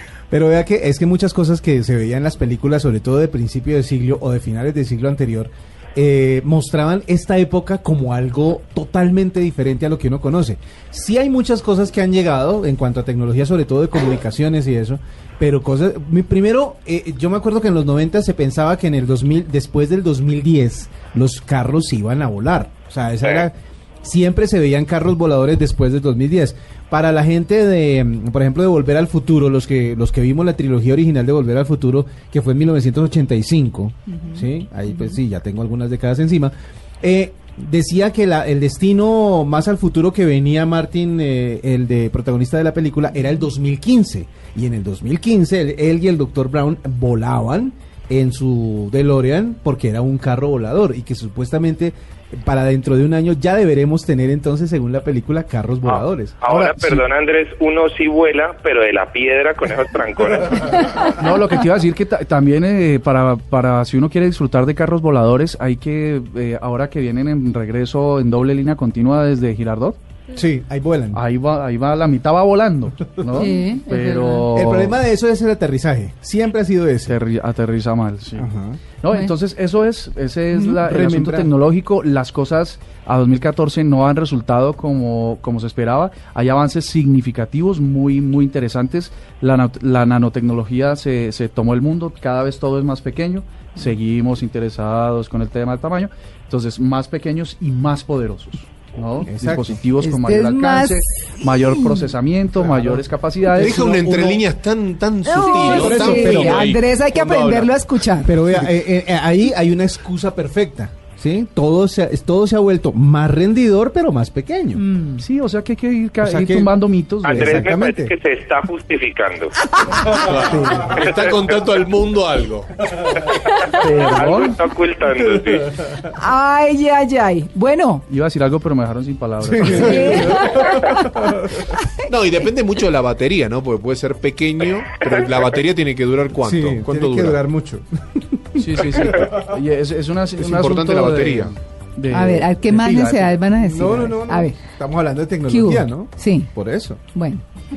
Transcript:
Pero vea que es que muchas cosas que se veían en las películas, sobre todo de principio de siglo o de finales del siglo anterior, eh, mostraban esta época como algo totalmente diferente a lo que uno conoce. Sí hay muchas cosas que han llegado en cuanto a tecnología, sobre todo de comunicaciones y eso, pero cosas... Mi primero, eh, yo me acuerdo que en los 90 se pensaba que en el 2000, después del 2010, los carros se iban a volar. O sea, esa Sí. era siempre se veían carros voladores después del 2010. Para la gente de, mm, por ejemplo, de Volver al Futuro, los que los que vimos la trilogía original de Volver al Futuro, que fue en 1985, ¿sí? Ahí pues sí, ya tengo algunas décadas encima. Eh, decía que la- el destino más al futuro que venía Martin, eh, el de protagonista de la película, era el 2015. Y en el 2015 él, él y el Dr. Brown volaban en su DeLorean porque era un carro volador y que supuestamente para dentro de un año ya deberemos tener entonces, según la película, carros Ah. voladores. Ah, Ahora, sí, perdón Andrés, uno sí vuela, pero de la piedra con esos trancones. No, lo que te iba a decir que ta- también eh, para, para si uno quiere disfrutar de carros voladores, hay que, eh, ahora que vienen en regreso en doble línea continua desde Girardot, sí, ahí vuelan. ahí va, ahí va, la mitad va volando, ¿no? Sí, es Pero oh. El problema de eso es el aterrizaje. Siempre ha sido ese. aterri- aterriza mal, sí. Ajá. No, Bueno. entonces eso es, ese es Ujú. la, el asunto Remembrar. tecnológico. Las cosas a 2014 no han resultado como, como se esperaba. Hay avances significativos muy, muy interesantes. La, nat- la nanotecnología se, se tomó el mundo, cada vez todo es más pequeño. Seguimos interesados con el tema del tamaño. Entonces, más pequeños y más poderosos. ¿no? Exacto. Dispositivos Este con mayor es más- alcance, mayor procesamiento, mayores capacidades. Deja una entre líneas tan, tan sutil. No, ¿no? sí, Tan fino ahí, Andrés, hay que cuando habla. aprenderlo a escuchar. Pero vea, eh, eh, ahí hay una excusa perfecta, ¿sí? Todo se, ha- todo se ha vuelto más rendidor, pero más pequeño. Mm. Sí, o sea que hay que ir, ca- O sea ir que- tumbando mitos. de- Andrés me Exactamente. parece que se está justificando. Claro. Le Está contando al mundo algo. Algo está ocultando, sí. Ay, ay, ay. Bueno, Iba a decir algo, pero me dejaron sin palabras. No, y depende mucho de la batería, ¿no? Porque puede ser pequeño, pero la batería tiene que durar cuánto. Sí, ¿Cuánto tiene que dura? durar mucho. Sí, sí, sí. Y es, es una, es un importante asunto la de- batería. de- a ver, a ver, ¿qué de más pila, de necesidades pila. van a decir? No, no, no, no. A ver, Estamos hablando de ¿qué hubo? tecnología, ¿no? Sí, Por eso. bueno.